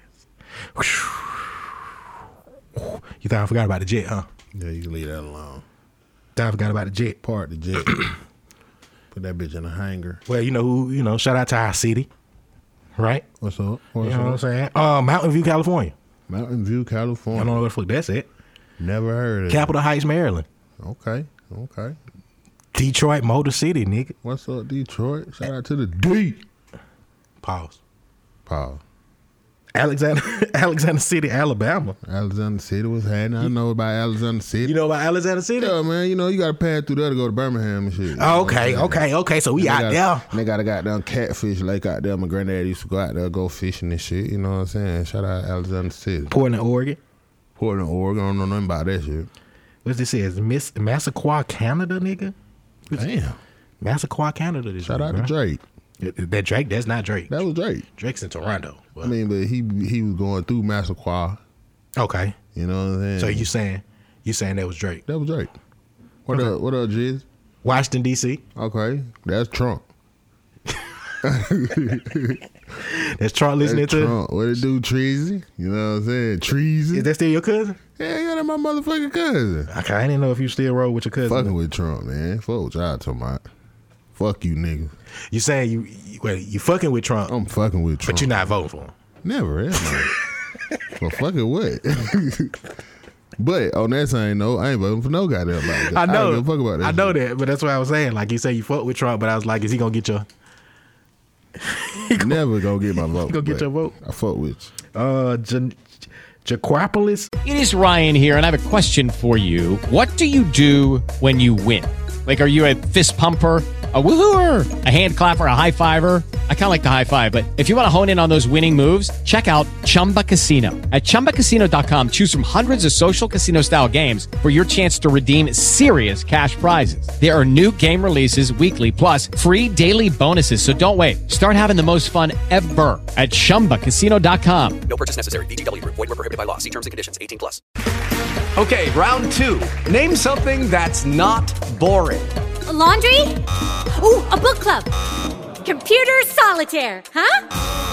podcast. Whew. You thought I forgot about the jet, huh? Yeah, you can leave that alone. Thought I forgot about the jet. Part the jet. Put that bitch in a hanger. Well, you know who, you know, shout out to our city, right? What's up? you What's know what I'm up? saying? Uh, Mountain View, California. Mountain View, California. I don't know where the fuck that's at. Never heard of Capitol Heights, Maryland. it. Okay. Okay. Detroit Motor City, nigga. What's up, Detroit? Shout out to the D. Pause. Paul. Alexander Alexander City, Alabama. Alexander City was happening. I know about Alexander City. You know about Alexander City? Yeah, man. You know, you got to pass through there to go to Birmingham and shit. Oh, okay, okay, okay. So we And they got- out there. and They got a goddamn catfish lake out there. My granddad used to go out there go fishing and shit. You know what I'm saying? Shout out Alexander City. Portland, Oregon. Portland, Oregon. I don't know nothing about that shit. What's this is? Miss Massaqua, Canada, nigga? Damn. Massaqua, Canada. This Shout week, out to bruh. Drake. That- That Drake, that's not Drake. That was Drake. Drake's in Toronto. I mean, but he he was going through Massaqua. Okay. You know what I'm saying? So you saying you saying that was Drake. that was Drake. What up? What up, Jizz? Washington DC. Okay, that's Trump. That's Trump listening That's to Trump. What it do, Treasy? You know what I'm saying? Treasy. Is that still your cousin? Yeah, yeah, that my motherfucking cousin. Okay, I didn't know if you still rode with your cousin. Fucking with Trump, man. Fuck what y'all talking about. Fuck you, niggas. You saying you, you well, you fucking with Trump, I'm fucking with Trump. but you're not voting for him. Never am I. For fucking what? but on that same note, I ain't voting for no goddamn like that. I know. don't give a fuck about that. I know that, but that's what I was saying. Like you say you fuck with Trump, but I was like, is he gonna get your shit. Never gonna get my vote. gonna get but your vote? I fuck with you. uh Ja- Jaquapolis? It is Ryan here, and I have a question for you. What do you do when you win? Like, are you a fist pumper? A woohooer, a hand clapper, a high fiver. I kind of like the high five, but if you want to hone in on those winning moves, check out Chumba Casino. At chumbacasino.com, choose from hundreds of social casino style games for your chance to redeem serious cash prizes. There are new game releases weekly, plus free daily bonuses. So don't wait. Start having the most fun ever at chumbacasino.com. No purchase necessary. VGW Group. Void were prohibited by law. See terms and conditions. 18 plus. Okay, round two. Name something that's not boring. A laundry? Ooh, a book club. Computer solitaire, huh?